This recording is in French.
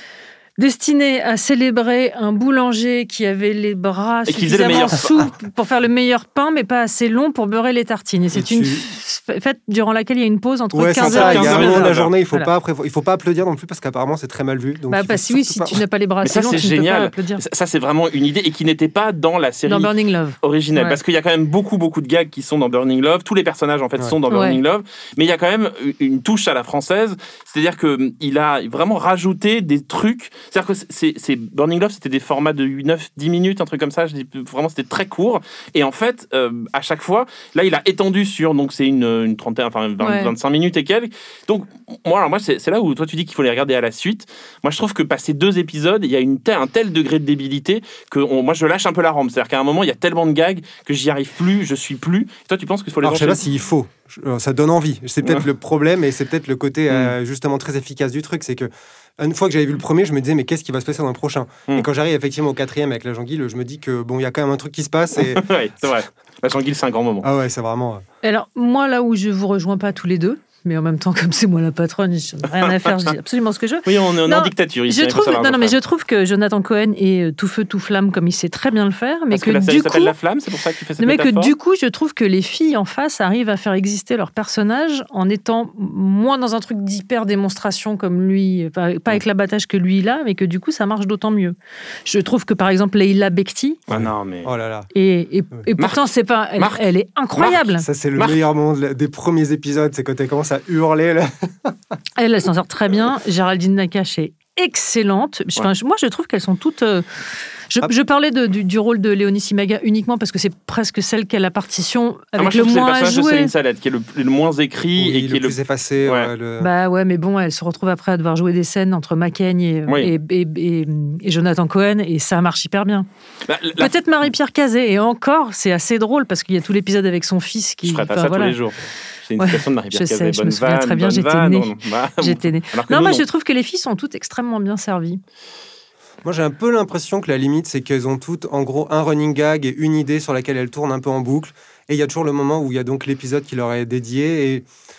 destinée à célébrer un boulanger qui avait les bras Et qui faisait le suffisamment meilleur sous pour faire le meilleur pain, mais pas assez long pour beurrer les tartines. Et c'est tu- une f- fête durant laquelle il y a une pause entre Ouais, c'est 15h ça. et Il y a 15 un 19h. moment de la journée, il faut Voilà. pas après- il faut pas applaudir non plus parce qu'apparemment c'est très mal vu. Donc Bah, il faut parce que oui, si surtout tu pas- n'as pas les bras Mais assez ça, longs, c'est tu ne peux pas génial. applaudir. Ça, ça, c'est vraiment une idée et qui n'était pas dans la série Dans Burning Love. originelle. Ouais. Parce qu'il y a quand même beaucoup, beaucoup de gags qui sont dans Burning Love. Tous les personnages, en fait, Ouais. sont dans Ouais. Burning Love. Mais il y a quand même une touche à la française. C'est-à-dire qu'il a vraiment rajouté des trucs. C'est-à-dire que c'est c'est- Burning Love, c'était des formats de 8, 9, 10 minutes, un truc comme ça. Je dis, vraiment, c'était très court. Et en fait, euh, à chaque fois, là, il a étendu sur. Donc, c'est une, une trentaine, enfin, vingt- Ouais. 25 minutes et quelques. Donc, moi, alors, moi c'est c'est là où toi, tu dis qu'il faut les regarder à la suite. Moi, je trouve que passer deux épisodes, il y a une telle- un tel degré de débilité que on- moi, je lâche un peu la rampe. C'est-à-dire qu'à un moment, il y a tellement de gags que j'y arrive plus, je suis plus. Et toi, tu penses qu'il faut les Alors, je sais pas enchaîner s'il faut. Je- euh, Ça donne envie. C'est peut-être le problème et c'est peut-être le côté Mm. euh, justement très efficace du truc. C'est que une fois que j'avais vu le premier, je me disais mais qu'est-ce qui va se passer dans le prochain Mm. Et quand j'arrive effectivement au quatrième avec la janguille, je me dis que bon, il y a quand même un truc qui se passe. Et... Ouais, c'est vrai. La Janguille, c'est un grand moment. ah ouais, c'est vraiment. euh, Alors, moi, là où je vous rejoins pas tous les deux, mais en même temps, comme c'est moi la patronne, je n'ai rien à faire, je dis absolument ce que je veux. Oui, on est on est Non, en dictature ici. Je hein, il faut trouve, savoir non, non, mais je faire. trouve que Jonathan Cohen est euh, tout feu, tout flamme, comme il sait très bien le faire, mais Parce que, que, la série du coup, s'appelle La Flamme, c'est pour ça que tu fais cette mais que métaphore. du coup, je trouve que les filles en face arrivent à faire exister leur personnage en étant moins dans un truc d'hyper démonstration comme lui, pas, pas avec l'abattage que lui il a, mais que du coup, ça marche d'autant mieux. Je trouve que par exemple, Leila Bekti, Ah non, mais. Oh là là. et, et, et pourtant, c'est pas, elle, Marc. elle est incroyable. Ça, c'est le Marc. meilleur moment de la- des premiers épisodes. C'est quand elle commence à hurler. Là. Elle, elle s'en sort très bien. Géraldine Nakache est excellente. Je- enfin, je- moi, je trouve qu'elles sont toutes. euh, Je, Ah. je parlais de- du, du rôle de Léonie Simaga uniquement parce que c'est presque celle qui a la partition Ah, avec moi, je le trouve que c'est le moins à personnage de jouer. Céline Salette qui est le, le moins écrit Oui, et qui est le le plus effacé. Ouais. euh, le- Bah ouais, mais bon, elle se retrouve après à devoir jouer des scènes entre McCain et, Oui. et- et- et- et Jonathan Cohen et ça marche hyper bien. Bah, la- Peut-être Marie-Pierre Cazet et encore, c'est assez drôle parce qu'il y a tout l'épisode avec son fils qui. Je ferais pas enfin, ça voilà. tous les jours. C'est une Ouais, citation de Marie-Pierre je sais, Cazet. je me Bonne souviens très vanne, bien, bonne j'étais vanne. née. Non, non, bah, J'étais née. alors que Non, nous, moi non. je trouve que les filles sont toutes extrêmement bien servies. Moi, j'ai un peu l'impression que la limite, c'est qu'elles ont toutes, en gros, un running gag et une idée sur laquelle elles tournent un peu en boucle. Et il y a toujours le moment où il y a donc l'épisode qui leur est dédié. Et